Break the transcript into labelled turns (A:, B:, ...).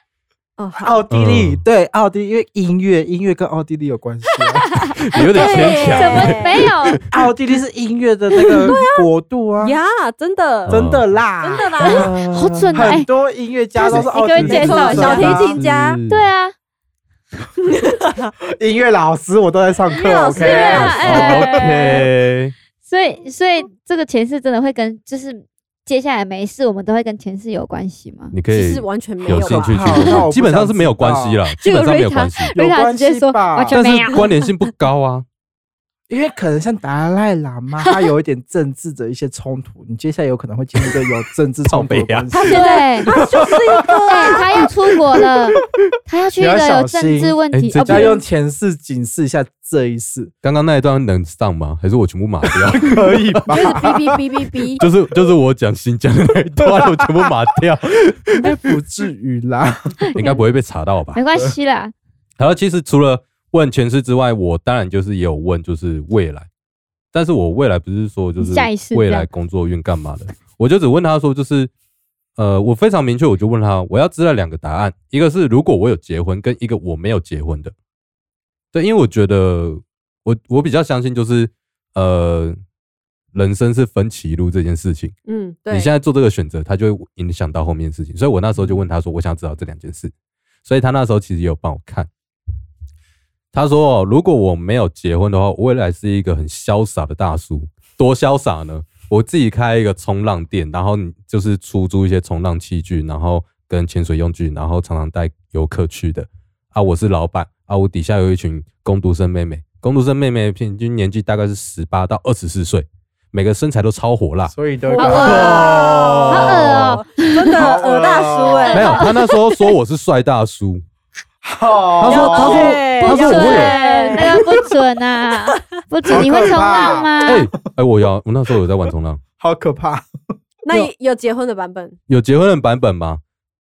A: 哦，好，
B: 奥地利，
C: 嗯
B: 对奥地利，因为音乐，音乐跟奥地利有关系啊。
C: 你有点
A: 对
C: 牵强。
D: 怎
C: 啊
D: 么 没有？
B: 奥地利是音乐的那个国度啊，
A: 呀，真的，
C: 嗯
B: 真的啦，
A: 真的啦，
B: 嗯
D: 好准啊哎
B: 很多音乐家都是奥地
D: 你
B: 利
D: 给我介绍一
B: 出
D: 下
B: 来的啊
A: 小提琴家
C: 是
D: 对，啊，
B: 音乐老师，我都在上
A: 音
B: 课
A: 乐老师
B: ，OK
A: 啊
C: 哦 OK，
D: 所以所以这个前世真的会跟就是接下来没事，我们都会跟前世有关系吗？
C: 你可
A: 其
C: 以
A: 实完全没
C: 有
A: 有
C: 兴
A: 吧？
C: 趣去
B: 好那我
C: 看，
B: 不
C: 基本上是没有关系啦，基本上没有关系，
B: 有
D: 瑞塔
B: 关
D: 直接
B: 系
D: 说
B: 吧
D: 完？全
C: 但
D: 没
C: 是
D: 有
C: 关联性不高啊。
B: 因为可能像达赖喇嘛，他有一点政治的一些冲突，你接下来有可能会经历一个有政治冲 突的关系
A: 靠。北
D: 对，
A: 现
D: 哎，
A: 他啊就是一个
D: 他要出国了，他要去一
B: 你
D: 个
B: 要
D: 有
B: 小
D: 政治
B: 心
D: 问
C: 哎
D: 题，
C: 这
D: 哦
C: 家
D: 不是
B: 要用前世警示一下这一世，
C: 刚刚那一段能上吗？还是我全部码掉？
B: 可以吧
A: 就？是哔哔哔哔哔，
C: 就是就是我讲新疆的那一段，我全部码掉，
B: 应该哎不至于 啦。
C: 应该不会被查到吧？
D: 没关系啦。
C: 然后其实除了问前世之外，我当然就是也有问就是未来，但是我未来不是说就是
D: 下一世
C: 未
D: 这
C: 来
D: 样
C: 工作运干嘛的，我就只问他说就是，呃，我非常明确，我就问他我要知道两个答案，一个是如果我有结婚，跟一个我没有结婚的，对，因为我觉得我我比较相信就是呃，人生是分歧路这件事情，
A: 嗯，对，
C: 你现在做这个选择，它就会影响到后面的事情。所以我那时候就问他说，我想知道这两件事。所以他那时候其实也有帮我看。他说、哦，如果我没有结婚的话，我未来是一个很潇洒的大叔，多潇洒呢？我自己开一个冲浪店，然后你就是出租一些冲浪器具，然后跟潜水用具，然后常常带游客去的。啊，我是老板啊，我底下有一群工读生妹妹，工读生妹妹平均年纪大概是十八到二十四岁，每个身材都超火辣。
B: 所以都
D: 好恶哦好恶
B: 啊
D: 哦
A: 真的耳大叔 哎、
C: 没有，他那时候说我是帅大叔，
B: 好
C: 他说
A: 了
C: 他说
B: 哎
A: 解
C: 他
D: 不
C: 说我会有，
D: 准那个不准 啊，不准！你会冲浪吗？
C: 哎哎、我有，我那时候有在玩冲浪，
B: 好可怕，
A: 那有有结婚的版本，
C: 有结婚的版本吗？